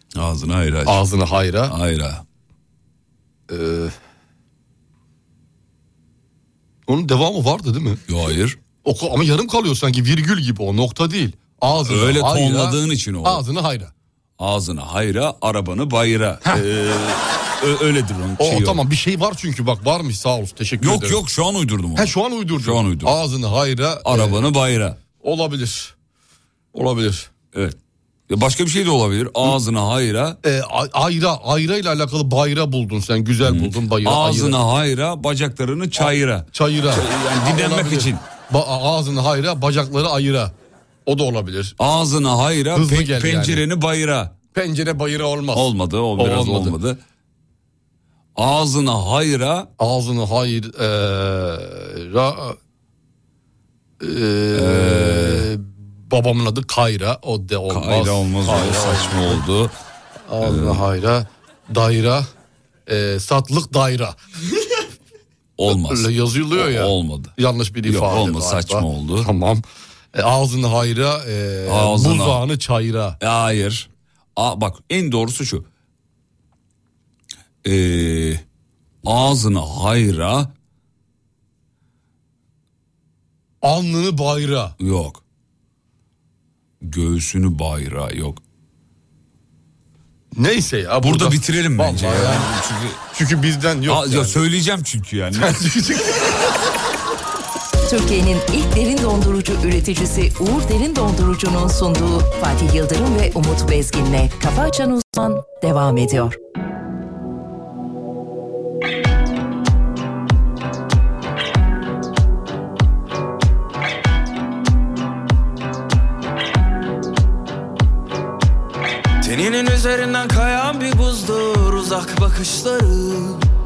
Ağzını hayra aç. Ağzını hayra. Hayra. Ee, onun devamı vardı değil mi? Yo hayır. Oku, ama yarım kalıyor sanki virgül gibi o nokta değil. Ağzını Öyle hayra, tonladığın için o. Ağzını hayra. Ağzına hayra, arabanı bayra. Ee, ö- öyledir onun O şeyi. o. tamam bir şey var çünkü bak varmış sağ olsun teşekkür Yok ederim. yok şu an uydurdum onu. Ee. Ha şu an uydurdum. Şu an uydurdum. Ağzını hayra. e, Arabanı bayra. olabilir. Olabilir. Evet. Ya başka bir şey de olabilir. Ağzına hayra, E, a- ayra, ayra ile alakalı bayra buldun sen. Güzel buldun bayra. ayra. ağzına hayra, bacaklarını çayıra. Çayıra. yani dinlenmek Olabilir. için. Ba- ağzını hayra, bacakları ayıra. O da olabilir. Ağzına hayra, Hızlı pe- gel yani. pencereni bayra. Pencere bayıra olmaz. Olmadı, o O biraz olmadı. olmadı. Ağzına hayra, Ağzını hayır... E, ra, e, babamın adı Kayra. O da olmaz. hayra olmaz, o Kayra saçma oldu. Ağzına hayra, daire, e, satlık daire. Olmaz. Öyle yazılıyor O- ya. Olmadı. Yanlış bir Yok, ifade. olmaz, galiba. saçma oldu. Tamam. E, ağzını hayra, e, Ağzına- buzağını çayra. E, Hayır. A, bak en doğrusu şu. Ee, ağzına hayra Alnını bayra. yok. Göğsünü bayra yok. Neyse ya. Burada, bitirelim bence. Vallahi ya. yani. Çünkü Çünkü bizden yok. Aa, ya yani. söyleyeceğim çünkü yani. Türkiye'nin ilk derin dondurucu üreticisi Uğur Derin Dondurucu'nun sunduğu Fatih Yıldırım ve Umut Bezgin'le Kafa Açan Uzman devam ediyor. Teninin üzerinden kayan bir buzdur uzak bakışları